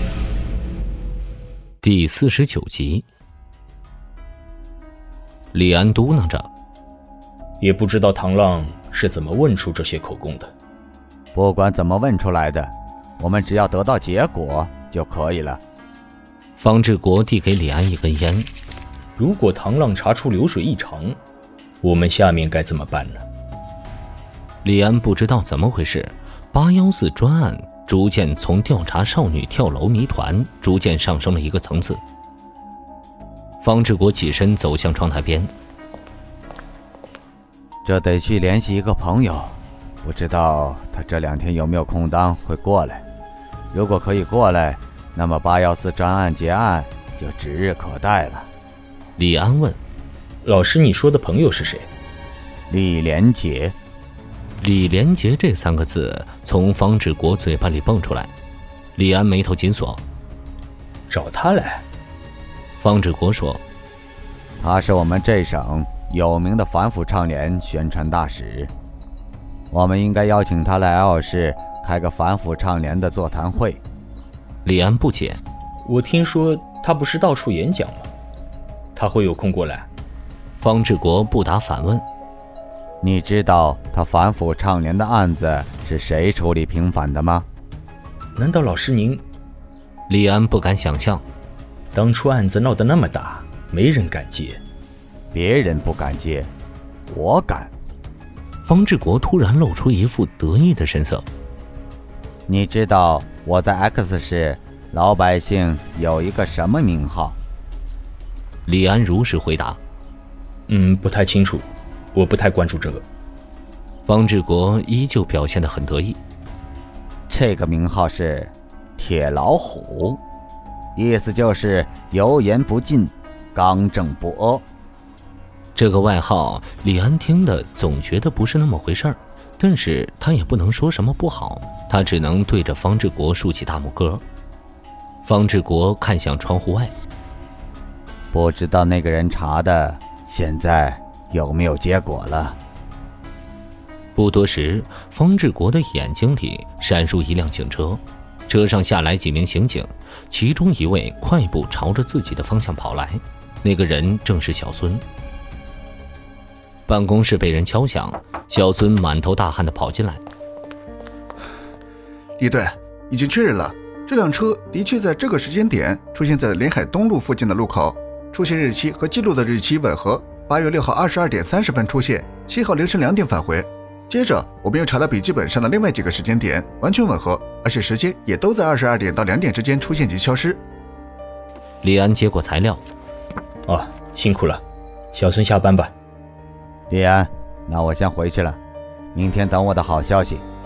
第四十九集。李安嘟囔着：“也不知道唐浪是怎么问出这些口供的。不管怎么问出来的，我们只要得到结果就可以了。”方志国递给李安一根烟。如果唐浪查出流水异常，我们下面该怎么办呢？李安不知道怎么回事。八幺四专案逐渐从调查少女跳楼谜团，逐渐上升了一个层次。方志国起身走向窗台边，这得去联系一个朋友，不知道他这两天有没有空档会过来。如果可以过来，那么八幺四专案结案就指日可待了。李安问：“老师，你说的朋友是谁？”李连杰。李连杰这三个字从方志国嘴巴里蹦出来，李安眉头紧锁。找他来。方志国说：“他是我们这省有名的反腐倡廉宣传大使，我们应该邀请他来 L 市开个反腐倡廉的座谈会。”李安不解：“我听说他不是到处演讲吗？他会有空过来？”方志国不答反问。你知道他反腐倡廉的案子是谁处理平反的吗？难道老师您？李安不敢想象，当初案子闹得那么大，没人敢接，别人不敢接，我敢。方志国突然露出一副得意的神色。你知道我在 X 市老百姓有一个什么名号？李安如实回答：“嗯，不太清楚。”我不太关注这个。方志国依旧表现得很得意。这个名号是“铁老虎”，意思就是油盐不进，刚正不阿。这个外号，李安听的总觉得不是那么回事儿，但是他也不能说什么不好，他只能对着方志国竖起大拇哥。方志国看向窗户外，不知道那个人查的现在。有没有结果了？不多时，方志国的眼睛里闪烁一辆警车，车上下来几名刑警，其中一位快步朝着自己的方向跑来。那个人正是小孙。办公室被人敲响，小孙满头大汗的跑进来。李队，已经确认了，这辆车的确在这个时间点出现在临海东路附近的路口，出现日期和记录的日期吻合。八月六号二十二点三十分出现，七号凌晨两点返回。接着，我们又查了笔记本上的另外几个时间点，完全吻合，而且时间也都在二十二点到两点之间出现及消失。李安接过材料，哦，辛苦了，小孙下班吧。李安，那我先回去了，明天等我的好消息。